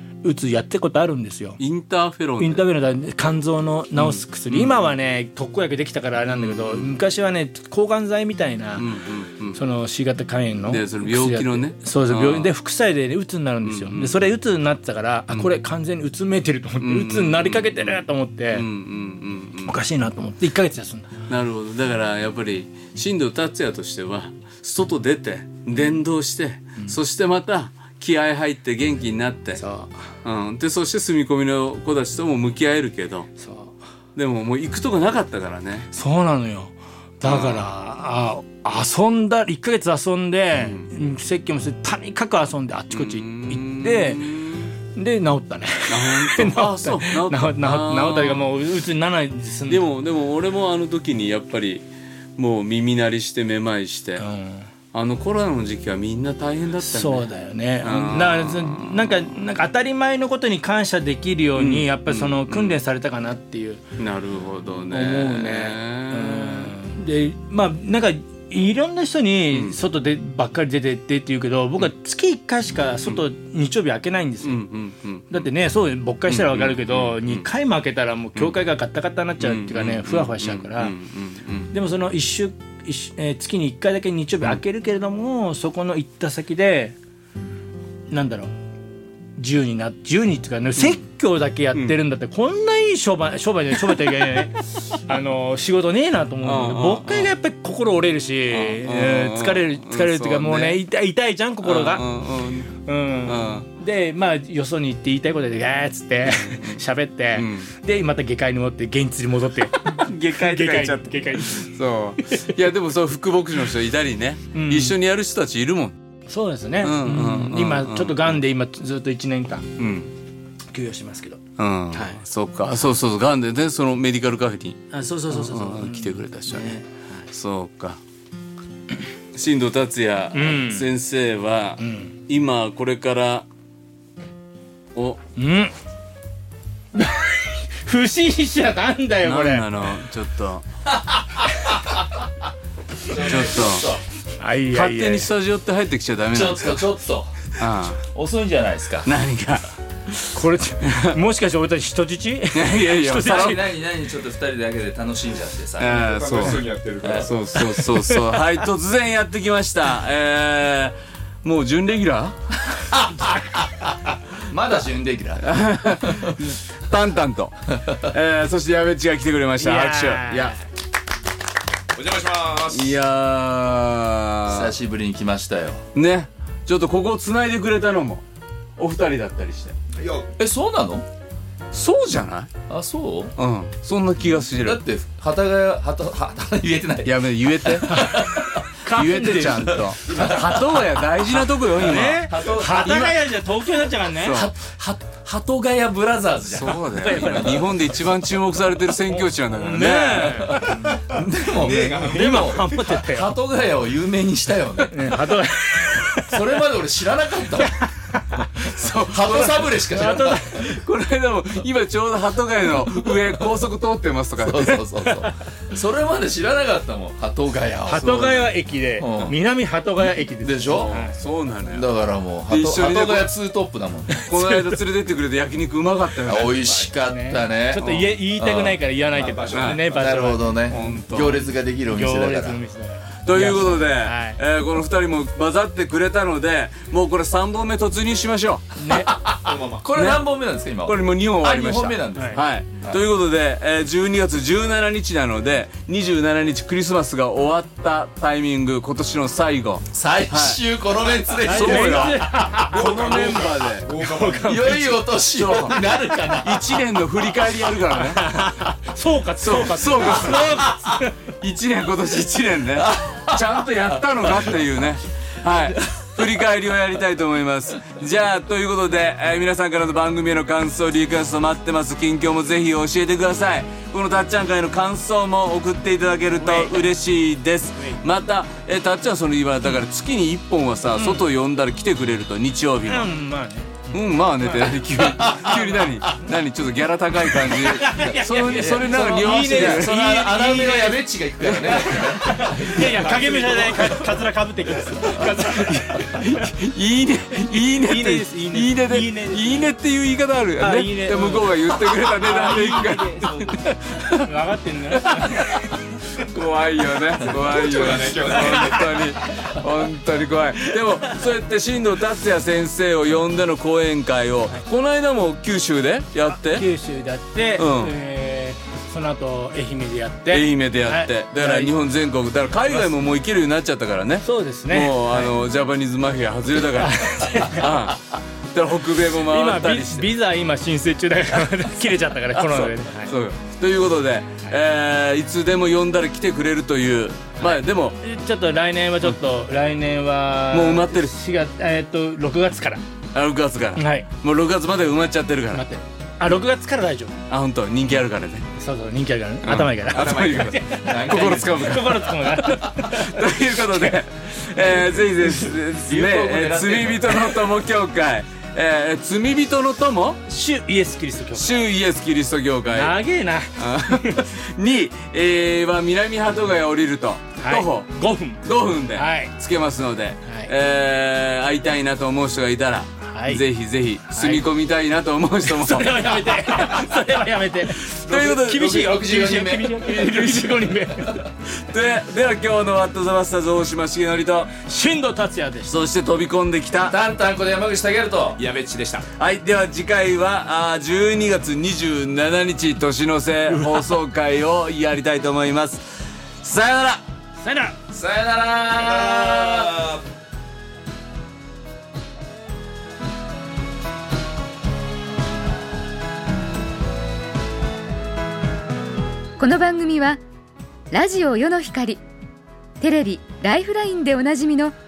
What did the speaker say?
うつやったことあるんですよインターフェロンインターフフェロンだ肝臓の治す薬、今はね特効薬できたからあれなんだけど、昔はね抗がん剤みたいな、ェうんうんうんその C 型肝炎のでその病気のね薬そうそあう病ーで副作用でねうつになるんですよ、でそれうつになってたから、あこれ完全にうつめいてると思って、うつになりかけてると思って、うんうんうんうんおかしいなと思って1ヶ月休んだなるほどだからやっぱり進藤達也としては外出て伝道して、そしてまた気合入って元気になって、そうん、でそして住み込みの子たちとも向き合えるけどそうでももう行くとこなかったからねそうなのよだからあ遊んだ1ヶ月遊んで、うん、説教もしてとにかく遊んであっちこっち行ってで治ったねあ本当あそう治 治っったた治ったりがうもううつにならないですんでもでも俺もあの時にやっぱりもう耳鳴りしてめまいして、うんあのコロナの時期はみんな大変だったよねそうだよねだんからそなんかなんか当たり前のことに感謝できるように、やっぱりその訓練されたかなっていう、なるほどね思うね、うん、でまあなんかいろんな人に外でばっかり出てってって言うけど僕は月1回しか外日曜日開けないんですうよ、んうんうんだってねそうよ勃開したらわかるけど、二2回も開けたらもう教会がガッタガタになっちゃうっていうかね、ふわふわしちゃうから、うんうんうんでもその一週一週えー月に1回だけ日曜日開けるけれども、そこの行った先でなんだろう自由にな自由にっていうか、ね、説教だけやってるんだって、こんないい商売商売じゃない商売って言っちゃいけ ないねあの仕事ねえなと思うんだけうんうんうどん僕がやっぱり心折れるし、えー疲れる疲れるっていうか、うんもうそうねね痛い痛いじゃん心が。うんうんうんうんでまあよそに行って言いたいことで「ガーッ」つって喋って、でまた下界に戻って現地に戻って下界って書いちゃって 下界そういやでもそう副牧師の人いたりね、ん一緒にやる人たちいるもんそうですね、んうんうん今ちょっとがんで今ずっと1年間うん休養してますけどうん、はいそっかそうそうそうがんでねそのメディカルカフェに、あそうそうそうそうそう、うん来てくれた人ねそうか進藤達也うん先生は、ん今これからをうん。不審者なんだよこ何れなのちょっとちょっとあいやいや勝手にスタジオって入ってきちゃダメちなんでょっすよとちょっとあ遅いんじゃないですかあ何かこれち ょもしかして俺たち人質いやいやいやさら何何何ちょっと二人だけで楽しんじゃってさああそうやってるからそうそうそうそうはい突然やってきましたえー、もう準レギュラーまだ準レギュラータンタンと、えー、そして矢部っちが来てくれましたいやー拍手いやお邪魔しますいや久しぶりに来ましたよーねちょっとここを繋いでくれたのもお二人だったりしていやえそうなのそうじゃないあそううんそんな気がすだっるて旗が旗旗旗入れてないやめ言え て言えてちゃんと鳩や大事なとこよ今鳩幡ヶ谷じゃ東京になっちゃうからねそうは鳩ヶ谷ブラザーズじゃんそうだよ今日本で一番注目されてる選挙地なんだからねでもでも頑張って たよ鳩ヶ谷を有名にしたよね鳩ヶそれまで俺知らなかったわ そう鳩サブレしか知らなかっこの間も今ちょうど鳩ヶ谷の上高速通ってますとかたそうそうそうそうそれまで知らなかったもん鳩ヶ谷を鳩ヶ谷駅でうん南鳩ヶ谷駅ですでしょそうなのよだからもうで鳩一緒に鳩ねヶ谷ツートップだもんこの間連れてってくれた焼肉うまかったよ 美味しかったねちょっと言え言いたくないから言わないで場所でね場所なるほどほんねと行列ができるお店行だ列かのら店だからということで、はいえーこの2人も混ざってくれたのでもうこれ3本目突入しましょうこれ何本目なんですか今これもう2本終わりましたあ二本目なんですねはい、ということで、えー12月17日なので27日クリスマスが終わったタイミング今年の最後最終このメンツでそういよこのメンバーでよいお年を なるかな1年の振り返りやるからねそうかそうかそうか1年今年1年 ねちゃんとやったのかっていうねはい振り返りをやりたいと思いますじゃあということで、えー皆さんからの番組への感想リクエスト待ってます近況もぜひ教えてくださいこのたっちゃん会の感想も送っていただけると嬉しいですまた、えーたっちゃんその今だから月に1本はさ、外呼んだら来てくれると日曜日も、うんまあねうんまあねって何急に急に何何ちょっとギャラ 高い感じそれそれなんか匂わせてるその穴埋めのやべっちが行くからねいやいや影武者じゃないかカツラかぶってきますカツ いいねいいねっていいねですいいねいいねでいいねですいいねっていう言い方あるよあねいいねで向こうが言ってくれた値段でいくかラ分かってんだよ怖いよね怖いよね本当に本当に怖いでもそうやって進藤達也先生を呼んでの講演会をこの間も九州でやって九州でやって、うんえーその後愛媛でやって愛媛でやってはいだから日本全国だから海外ももう行けるようになっちゃったからねそうですねもう、あのジャパニーズマフィア外れた からああだから北米も回今ったビりしてビザ今申請中だから 切れちゃったからコロナでねはいそうよということで、えーいつでも呼んだら来てくれるという、まあでもちょっと来年はちょっと、来年はもう埋まってる4月えーっと6月からあ6月から、はいもう6月まで埋まっちゃってるから待ってあ6月から大丈あ本当人気あるからね夫そうそう人気あるからね、頭いいから頭いいから心つか むから心つかむからということで、えー、ぜひぜひですね流行語狙えーってん罪人の友協会、えー罪人の友主イエス・キリスト教会州イエスキリスト教会長えな に、えーは南鳩ヶ谷降りると、はい徒歩5分5分ではいつけますので、えー会いたいなと思う人がいたら、はいぜひぜひ住み込みたいなと思う人も、それはやめてそれはやめてということで厳しいよ六十厳しいよ人厳目しいよ厳しいよ厳しいよ人 目ででは今日の「ワット・ザ・バスターズ」大島重則と新藤達也ですそして飛び込んできたタンタンこで山口たけるとやべっちでしたはいでは次回はあー12月27日年の瀬放送会をやりたいと思いますさよならさよならさよならこの番組はラジオ世の光テレビ「ライフライン」でおなじみの